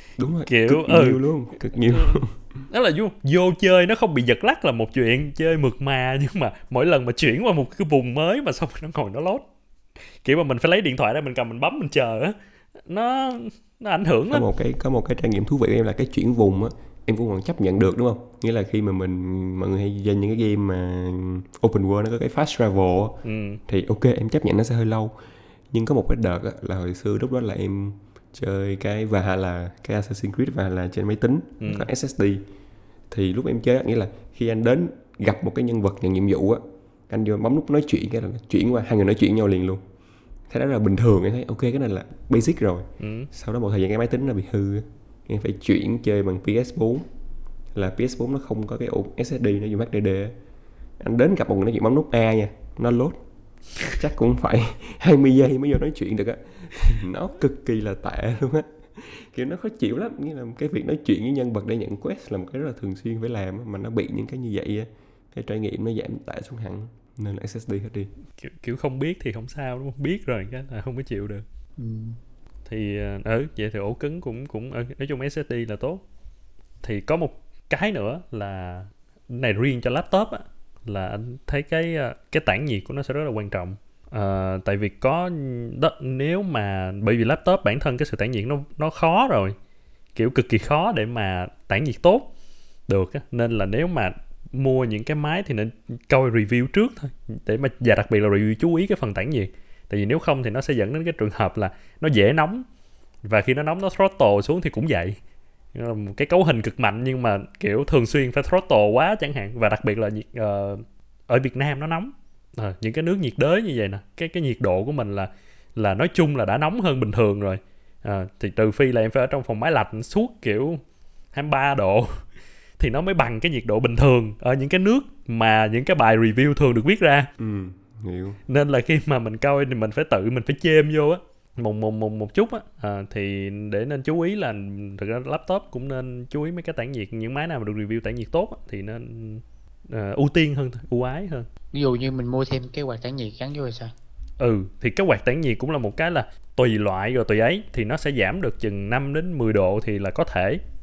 Đúng rồi Kiểu, cực ừ. nhiều luôn cực nhiều đó là vô, vô chơi nó không bị giật lắc là một chuyện chơi mượt mà nhưng mà mỗi lần mà chuyển qua một cái vùng mới mà xong nó ngồi nó load. Kiểu mà mình phải lấy điện thoại ra mình cầm mình bấm mình chờ á nó nó ảnh hưởng có lắm. một cái có một cái trải nghiệm thú vị của em là cái chuyển vùng á em cũng còn chấp nhận được đúng không? Nghĩa là khi mà mình mọi người hay chơi những cái game mà open world nó có cái fast travel ừ. thì ok em chấp nhận nó sẽ hơi lâu. Nhưng có một cái đợt á, là hồi xưa lúc đó là em chơi cái Valhalla cái Assassin's Creed Valhalla trên máy tính Ừ. có SSD thì lúc em chơi á, nghĩa là khi anh đến gặp một cái nhân vật nhận nhiệm vụ á anh vô bấm nút nói chuyện cái là chuyển qua hai người nói chuyện nhau liền luôn thế đó là bình thường em thấy ok cái này là basic rồi. Ừ. sau đó một thời gian cái máy tính nó bị hư. Em phải chuyển chơi bằng PS4 là PS4 nó không có cái ổ SSD nó dùng HDD anh đến gặp một người nói chuyện bấm nút A nha nó load. Chắc cũng phải 20 giây mới vô nói chuyện được á. Nó cực kỳ là tệ luôn á. Kiểu nó khó chịu lắm nghĩa là cái việc nói chuyện với nhân vật để nhận quest là một cái rất là thường xuyên phải làm mà nó bị những cái như vậy á. Cái trải nghiệm nó giảm tệ xuống hẳn nên là SSD hết đi. Kiểu, kiểu không biết thì không sao đúng không? Biết rồi cái là không có chịu được. Ừ. thì ờ, ừ vậy thì ổ cứng cũng cũng ừ, nói chung SSD là tốt. Thì có một cái nữa là này riêng cho laptop á là anh thấy cái ờ, cái tản nhiệt của nó sẽ rất là quan trọng. Ờ, tại vì có đó, nếu mà bởi vì laptop bản thân cái sự tản nhiệt nó nó khó rồi kiểu cực kỳ khó để mà tản nhiệt tốt được á. Nên là nếu mà mua những cái máy thì nên coi review trước thôi để mà và đặc biệt là review chú ý cái phần tản nhiệt. Tại vì nếu không thì nó sẽ dẫn đến cái trường hợp là nó dễ nóng và khi nó nóng nó throttle xuống thì cũng vậy. Một cái cấu hình cực mạnh nhưng mà kiểu thường xuyên phải throttle quá chẳng hạn. Và đặc biệt là nhiệt- ờ, ở Việt Nam nó nóng. À, những cái nước nhiệt đới như vậy nè cái cái nhiệt độ của mình là là nói chung là đã nóng hơn bình thường rồi. À, thì trừ phi là em phải ở trong phòng máy lạnh suốt kiểu 23 độ thì nó mới bằng cái nhiệt độ bình thường ở những cái nước mà những cái bài review thường được viết ra. Ừ hiểu. Nên là khi mà mình coi thì mình phải tự mình phải chêm vô á. Một một một một chút á. À, thì để nên chú ý là thực ra laptop cũng nên chú ý mấy cái tản nhiệt những máy nào mà được review tản nhiệt tốt á, thì nên à, ưu tiên hơn ưu ái hơn. Ví dụ như mình mua thêm cái quạt tản nhiệt gắn vô thì sao? Ừ thì cái quạt tản nhiệt cũng là một cái là tùy loại rồi tùy ấy thì nó sẽ giảm được chừng 5 đến 10 độ thì là có thể